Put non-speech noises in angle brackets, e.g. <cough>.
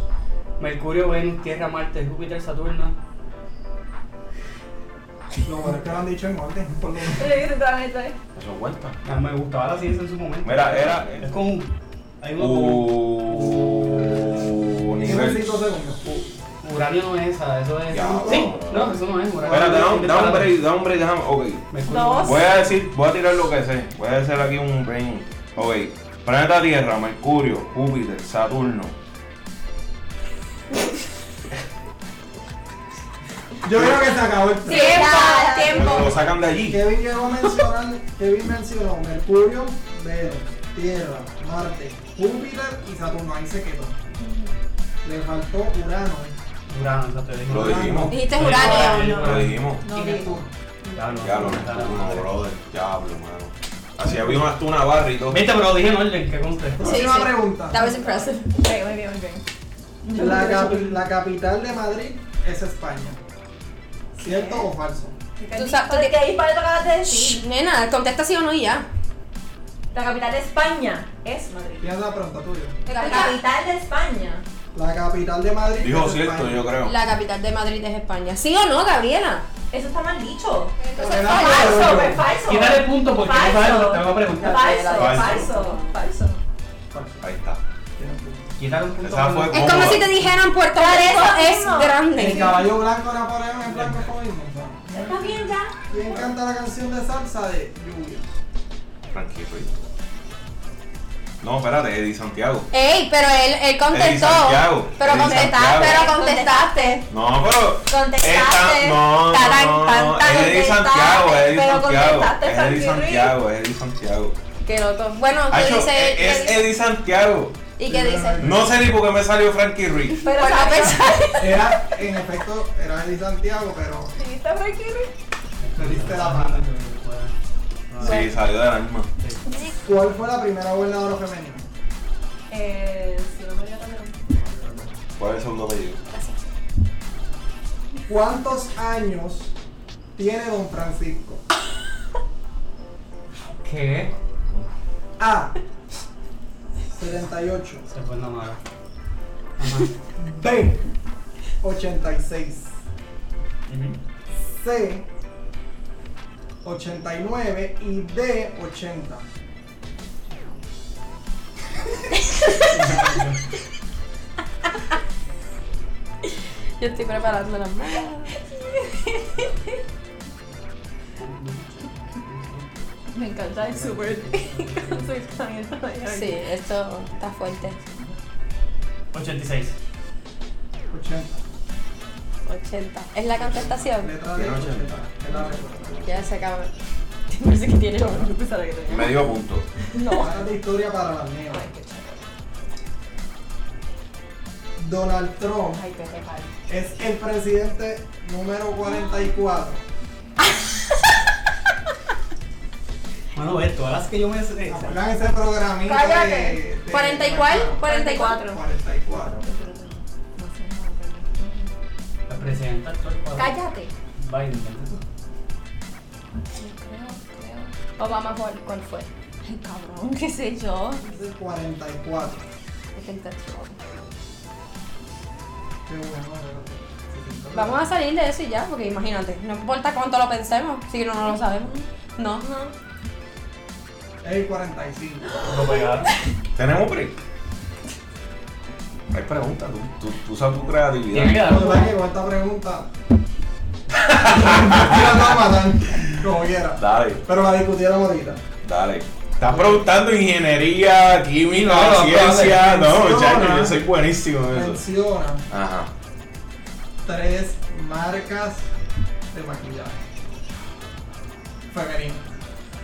Mercurio, Venus, Tierra, Marte, Júpiter, Saturno. Lo bueno es que lo han dicho en orden, por lo menos. Eso cuenta. Ah, me gustaba la ciencia en su momento. Mira, era. Es como un- Hay uno Uh, Tienes nivel. cinco segundos. como- Uranio no es esa, eso es. Ya, sí, vamos, no, vamos. eso no es uranio. Espérate, da un, da un break, da un break, déjame. Ok. Mercurio. Dos. Voy a decir, voy a tirar lo que sé. Voy a hacer aquí un brain. Ok. Planeta Tierra, Mercurio, Júpiter, Saturno. Yo creo que se acabó el tiempo. Tiempo, Lo tiempo. sacan de allí. Kevin llegó a mencionar, Kevin mencionó Mercurio, Venus, Tierra, Marte, Júpiter y Saturno. Ahí se quedó. Le faltó Urano. Urano, exacto, yo dije. Lo dijimos. Dijiste Sí, uranio. uranio. Lo dijimos. Y Neptuno. Ya no, Diablo, no, no, Neptuno, no, no. brother. Diablo, mano. Así había una- hasta una barra y todo. Viste, pero dije en orden, que conste. Próxima pregunta. That was impressive. Ok, muy bien, muy bien. La, capi- la capital de Madrid es España. ¿Cierto o falso? Tú sabes- tú te- ¿Qué disparo te acabas de decir? Shh, nena, contesta sí o no y ya. La capital de España es Madrid. Piensa la pregunta tuya. La La, capital de España. La capital de Madrid Dijo es cierto, España. yo creo. capital de Madrid es España. ¿Sí o no, Gabriela? Eso está mal dicho. Pero Entonces, era falso. falso. Falso, es falso. Quítale punto porque no sabes lo que te van a preguntar. Falso, Falso. falso, falso. Falso. Ahí está. Tiene un punto. Quítale un punto. Esa por fue los- Es como si te dijeran Puerto Por eso Rico es mismo. El grande. caballo blanco era por ejemplo en blanco como mismo. Está bien ya. Y encanta la canción de salsa de lluvia. Tranquilo. No, espérate, Eddie Santiago. Ey, pero él, él Eddie contestó. Santiago. Pero Eddie contestaste, Santiago. pero contestaste. No, pero. Contestaste. Esta- no, no, Tarán, no, tan, no, tan, Es Eddie contestaste, Santiago, es Eddie pero Santiago. contestaste, Es Eddie Frankie Ruiz. Santiago, es Eddie Santiago. Qué loco. Bueno, tú Hacho, dices. es eh, es ¿qué dices? Eddie Santiago. ¿Y qué dices? No sé ni por qué me salió Frankie Ruiz. Pero Por no salió. pensar. Era, en efecto, era Eddie Santiago, pero Sí, está Frankie Ruiz. le diste la mano. Sí, salió de la misma. ¿Cuál fue la primera gobernadora femenina? Eh, si no me dio también. ¿Cuál es el segundo apellido? ¿Cuántos años tiene don Francisco? ¿Qué? A. 78. Se fue la mala. B. 86. C. 89 y D. 80. pues, <laughs> Yo estoy preparando las manos. Me encanta el super. Soy tan Sí, esto está fuerte. 86. 80. 80. ¿Es la contestación? Letra D. Tiene 80. 80. Es la respuesta. Ya se <laughs> acabó. Parece que tiene una empezar a gritar. Medio punto. Ahora de historia para las nenas. Ay, qué chaval. Donald Trump Ay, qué chaval. es el presidente número 44. Mano, ve, todas las que yo me. eh, Apagan ese programita Cállate. de, de- ¿Cuarenta y cuál? ¿Cuarenta y cuatro? 44. La presidenta actual. ¿cuál? Cállate. Biden. ¿verdad? Obama, ¿cuál, cuál fue? Ay, cabrón, qué sé yo. Este Es el 44. Es que está chulo. Qué bueno, ¿verdad? Vamos a salir de eso y ya, porque imagínate, no importa cuánto lo pensemos, si no, no lo sabemos. No, no. Es el 45. Lo pegaron. ¿Tenemos break? Hay preguntas, tú, tú, tú usas tu creatividad. Tiene que dar Cuando un- va llegó esta pregunta. <laughs> Ya no matan, como quiera. Dale, Pero la discutiéramos ahorita. dale. Estás preguntando ingeniería, química, No, no, ciencia. no, No, no, muchachos, no. yo soy buenísimo en eso. Menciona Ajá. tres marcas de maquillaje. Femenino.